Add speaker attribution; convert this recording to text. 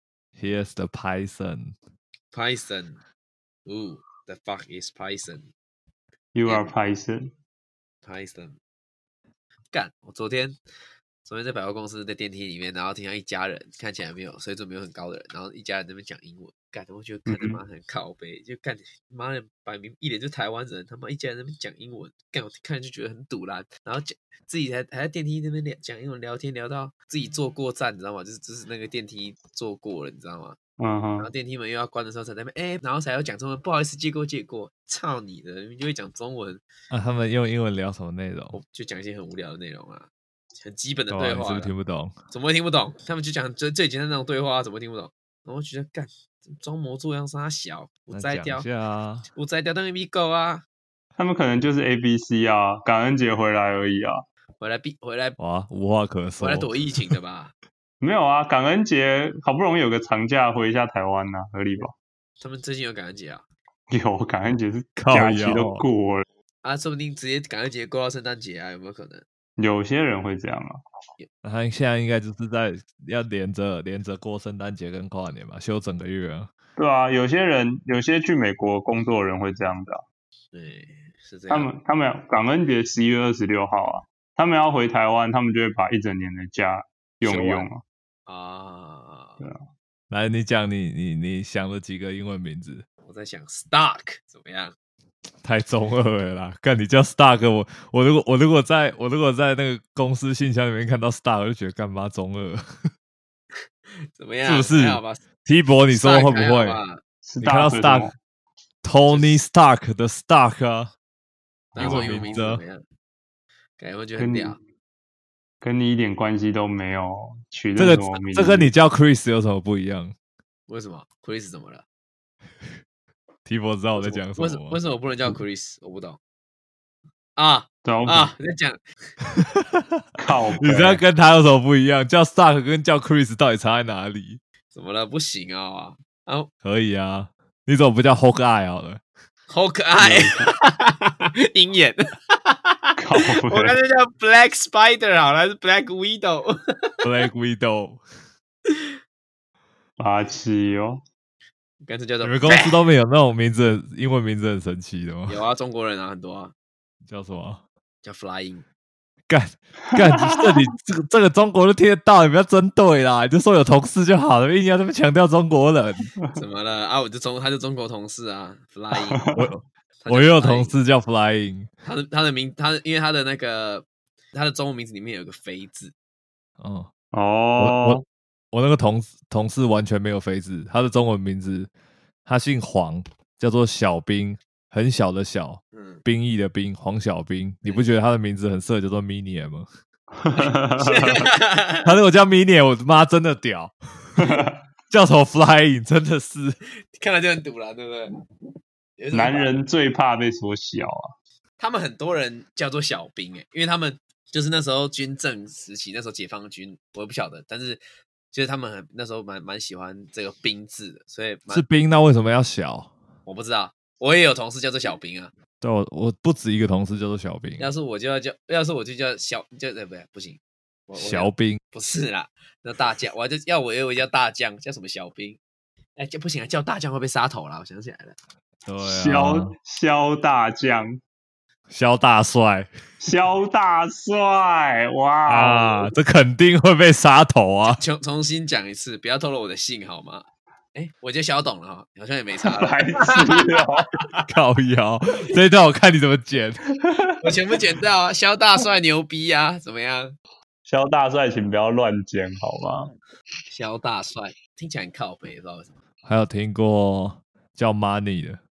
Speaker 1: Here's the Python.
Speaker 2: Python. Ooh, the fuck is Python?
Speaker 3: You are Python。
Speaker 2: Python。干！我昨天昨天在百货公司在电梯里面，然后听到一家人看起来没有水准没有很高的人，然后一家人在那边讲英文，干！我觉得干他妈很靠
Speaker 3: 嗯
Speaker 2: 背，就干妈的摆明一脸就是台湾人，他妈一家人在那边讲英文，干我看着就觉得很堵然，然后讲自己还还在电梯那边聊讲英文聊天聊到自己坐过站，你知道吗？就是就是那个电梯坐过了，你知道吗？
Speaker 3: 嗯
Speaker 2: 然后
Speaker 3: 哼，
Speaker 2: 电梯门又要关的时候才在那边，哎、然后才要讲中文，不好意思，借过借过，操你的，你就会讲中文，哦
Speaker 1: 那、啊他们用英文聊什么内容？
Speaker 2: 就讲一些很无聊的内容啊，很基本的
Speaker 1: 对啊
Speaker 2: 对
Speaker 1: 你
Speaker 2: 话
Speaker 1: 是
Speaker 2: 啦、
Speaker 1: 不是听不懂？
Speaker 2: 怎么会听不懂？他们就讲最最简单的那种对话，啊怎么会听不懂？然后我觉得干装模作样杀小，我
Speaker 1: 那
Speaker 2: 摘
Speaker 1: 讲
Speaker 2: 掉
Speaker 1: 一，下啊。
Speaker 2: 我摘掉当一米狗啊，
Speaker 3: 他们可能就是 A B C 啊，感恩节回来而已啊。
Speaker 2: 回来避回来
Speaker 1: 哇，无话可说
Speaker 2: 回来。躲疫情的吧？
Speaker 3: 没有啊，感恩节好不容易有个长假回一下台湾呐、合理吧？
Speaker 2: 他们最近有感恩节啊
Speaker 3: 有感恩节是
Speaker 1: 靠
Speaker 3: 假期
Speaker 1: 腰哦
Speaker 3: 都过了，
Speaker 2: 啊，说不定直接感恩节过到圣诞节啊，有没有可能？
Speaker 3: 有些人会这样啊。
Speaker 1: 那他现在应该就是在要连着连着过圣诞节跟跨年吧，休整个月啊。
Speaker 3: 对啊，有些人有些去美国工作的人会这样的啊、
Speaker 2: 对，啊是这
Speaker 3: 他
Speaker 2: 样。
Speaker 3: 们他们感恩节十一月二十六号啊，他们要回台湾，他们就会把一整年的假用一用啊。
Speaker 2: 啊，
Speaker 1: 来，你讲你你你想了几个英文名字？
Speaker 2: 我在想 Stark 怎么样？
Speaker 1: 太中二了啦！干你叫 Stark，我我如果我如果在我如果在那个公司信箱里面看到 Stark，我就觉得干妈中二。
Speaker 2: 怎么样？
Speaker 1: 是不是
Speaker 2: 还好吧？
Speaker 1: T 博，你说
Speaker 2: Stark
Speaker 1: 会不
Speaker 2: 还好
Speaker 1: 会？
Speaker 2: 吧
Speaker 3: 是
Speaker 1: 你看到
Speaker 3: 大学什么
Speaker 1: Stark Tony Stark 的 Stark 啊？
Speaker 2: 那
Speaker 1: 英
Speaker 2: 我
Speaker 1: 文
Speaker 2: 英文
Speaker 1: 名
Speaker 2: 名
Speaker 1: 字
Speaker 2: 字
Speaker 1: 啊
Speaker 2: 怎么样？感觉我觉得
Speaker 3: 跟
Speaker 2: 很
Speaker 3: 你
Speaker 2: 屌。
Speaker 3: 跟你一点关系都没有，取
Speaker 1: 这
Speaker 3: 的
Speaker 1: 个
Speaker 3: 什么名字？
Speaker 1: 这跟你叫 Chris 有什么不一样
Speaker 2: 为什么？Chris 怎么了？
Speaker 1: ？T 博知道我在
Speaker 2: 为什
Speaker 1: 讲
Speaker 2: 么
Speaker 1: 什
Speaker 2: 为什
Speaker 1: 么吗
Speaker 2: 为？什么不能叫 Chris？我不懂。啊
Speaker 3: 对啊，我
Speaker 2: 啊！你在讲
Speaker 3: 靠
Speaker 1: 你
Speaker 3: 北
Speaker 1: 这样跟他有什么不一样？叫 Stark 跟叫 Chris 到底差在哪里？
Speaker 2: 怎么了？不行啊！啊
Speaker 1: 可以啊，你怎么不叫 Hawkeye 好了？
Speaker 2: 好 可爱，
Speaker 1: 哎
Speaker 2: 鹰眼。
Speaker 3: 靠北
Speaker 2: 我干脆叫 Black Spider 好了，还是 Black Widow？
Speaker 1: Black Widow，
Speaker 3: 八七哦，
Speaker 2: 干脆叫做
Speaker 1: 你们公司都没有那种名字，英文名字很神奇的吗？
Speaker 2: 有啊，中国人啊很多啊，
Speaker 1: 叫什么？
Speaker 2: 叫 Flying。
Speaker 1: 干干，这里这个这个中国都听得到，你不要针对啦，你就说有同事就好了，硬要这么强调中国人。
Speaker 2: 怎么了？啊，我就中，他是中国同事啊，Flying。
Speaker 1: 我
Speaker 2: 他叫
Speaker 1: 我也有
Speaker 2: Flying
Speaker 1: 同事叫 Flying
Speaker 2: 他的他的名，他的因为他的那个他的中文名字里面有个“飞”字，
Speaker 1: 哦。我
Speaker 3: 哦
Speaker 1: 我，我那个同事同事完全没有肥字，他的中文名字他姓黄，叫做小兵，很小的小，
Speaker 2: 嗯，
Speaker 1: 兵役的兵，黄小兵。你不觉得他的名字很适合叫做 Mini 吗？ 他如果叫 Mini，我他妈真的 屌，叫什么 Flying 真的是
Speaker 2: 看来就很堵了，对不对？有一种
Speaker 3: 男，人最怕被说小啊。
Speaker 2: 他们很多人叫做小兵、欸，因为他们就是那时候军政时期，那时候解放军，我也不晓得，但是就是他们很那时候蛮蛮喜欢这个“兵”字的，所以蛮
Speaker 1: 是兵，那为什么要小？
Speaker 2: 我不知道，我也有同事叫做小兵啊，
Speaker 1: 对我我不止一个同事叫做小兵，
Speaker 2: 要是我就要叫，要是我就叫小，就呃不对，不行，我我
Speaker 1: 小兵
Speaker 2: 不是啦，那大将，我还就要我以为叫大将，叫什么小兵？哎，叫不行啊，叫大将会被杀头啦！我想起来了，
Speaker 1: 对啊
Speaker 3: 肖肖大将，
Speaker 1: 肖大帅
Speaker 3: 肖大帅，哇、哦
Speaker 1: 啊，这肯定会被杀头啊！
Speaker 2: 重重新讲一次，不要透露我的姓好吗？哎，我叫小董了哈，好像也没差 了，
Speaker 3: 白痴哦！
Speaker 1: 靠腰，这一段我看你怎么剪。
Speaker 2: 我全部剪掉啊！肖大帅牛逼啊，怎么样？
Speaker 3: 肖大帅，请不要乱讲好吗？
Speaker 2: 肖大帅听起来很靠北，不知道为什么。
Speaker 1: 还有听过叫 Money 的，